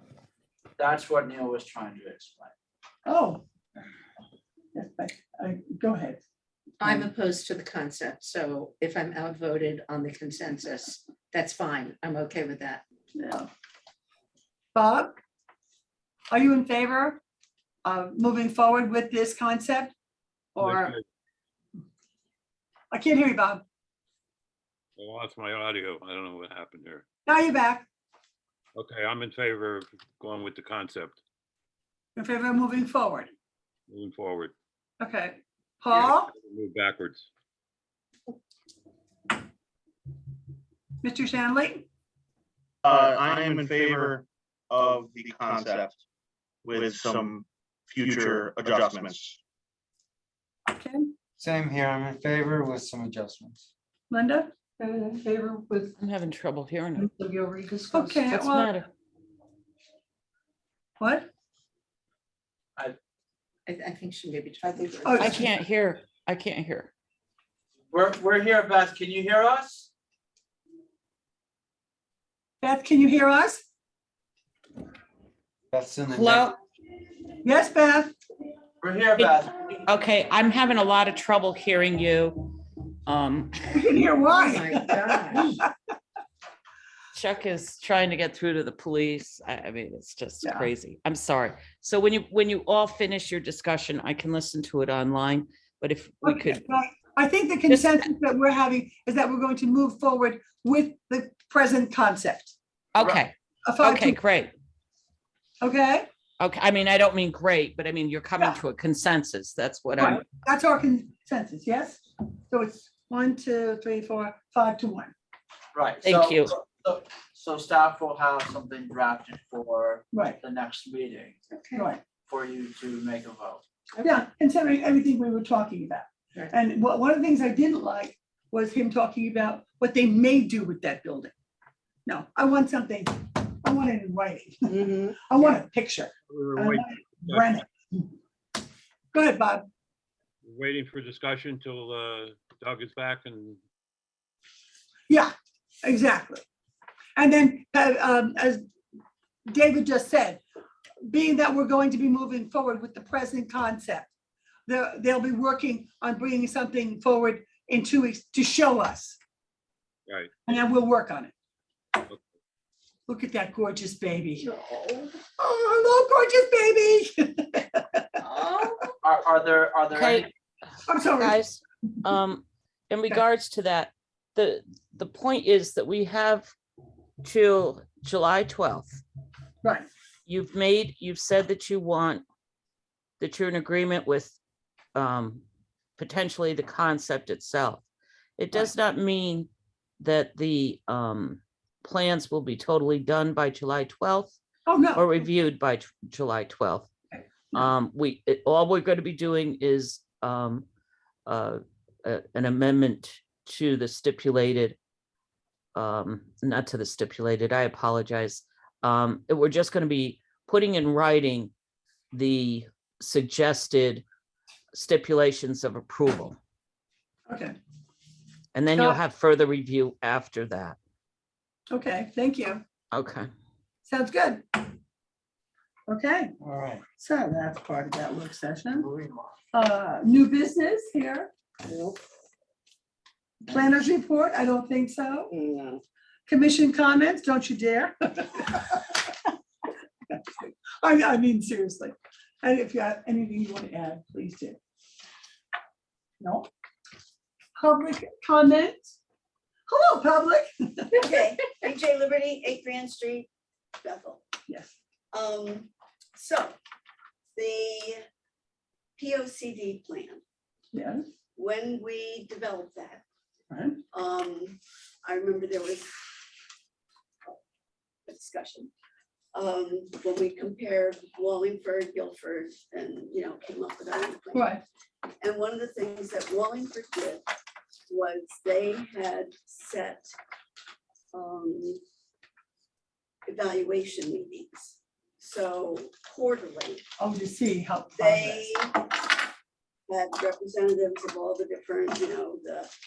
That's what Neil was trying to explain. Oh. Yes, I, I, go ahead. I'm opposed to the concept, so if I'm outvoted on the consensus, that's fine. I'm okay with that. Yeah. Bob? Are you in favor of moving forward with this concept? Or, I can't hear you, Bob. I lost my audio. I don't know what happened there. Now you're back. Okay, I'm in favor of going with the concept, In favor of moving forward. moving forward. Okay. Paul, Move backwards. Mr. Shanley, Uh, I am in favor of the concept with some future adjustments. Ken, Same here, I'm in favor with some adjustments. Linda? In favor with. I'm having trouble hearing it. Okay, What's the well, matter? what? I, I think she maybe. I think. Oh, I can't hear. I can't hear. We're, we're here, Beth. Can you hear us? Beth, can you hear us? That's in the. Hello? Yes, Beth? We're here, Beth. Okay, I'm having a lot of trouble hearing you. Um, We can hear Oh, why. my gosh. Chuck is trying to get through to the police. I, I mean, it's just Yeah. crazy. I'm sorry. So when you, when you all finish your discussion, I can listen to it online, but if we Okay, could, well, I think the Just- consensus that we're having is that we're going to move forward with the present concept. okay, A five okay, to- great. Okay, Okay, I mean, I don't mean great, but I mean, you're coming Yeah. to a consensus. That's what I'm, Right. that's our consensus, yes? So it's one, two, three, four, five to one, Right. Thank so- you. so- So staff will have something drafted for right, the next meeting right. for you to make a vote. Yeah, considering everything we were talking about. Right. And what, one of the things I didn't like was him talking about what they may do with that building. No, I want something, I want it in writing, Mhm. I want a picture. We I We're want wait- it rented. Go ahead, Bob. waiting for discussion till uh, Doug is back and Yeah, exactly. And then, uh, um, as David just said, being that we're going to be moving forward with the present concept, they'll, they'll be working on bringing something forward in two weeks to show us, right. and then we'll work on it. Look at that gorgeous baby. Oh, hello, gorgeous baby. Are, are there, are there any okay, I'm sorry. guys, um, in regards to that, the, the point is that we have till July twelfth. Right, you've made, you've said that you want, that you're in agreement with um, potentially the concept itself. It does not mean that the um, plans will be totally done by July twelfth oh, or no, reviewed by Ju- July twelfth. Okay. Um, we, it- all we're going to be doing is um, uh, a- an amendment to the stipulated, um, not to the stipulated, I apologize. Um, it- we're just going to be putting in writing the suggested stipulations of approval. okay, And then you'll Got- have further review after that. okay, thank you. Okay. Sounds good. Okay. All right. So that's part of that work session. moving on? Uh, New business here? Planners report? I don't think so. Mm-hmm. Commission comments? Don't you dare. I, I mean, seriously. And if you have anything you want to add, please do. No? Public comment? Hello, public. Okay, AJ Liberty, eight Grand Street, Bethel. Yes. Um, so the P O C D plan, Yeah. when we developed that, Right. um, I remember there was a discussion. Um, when we compared Wallingford, Guilford, and, you know, came up with our own plan. Right. And one of the things that Wallingford did was they had set um, evaluation meetings. So quarterly, Oh, to see how. they had representatives of all the different, you know, the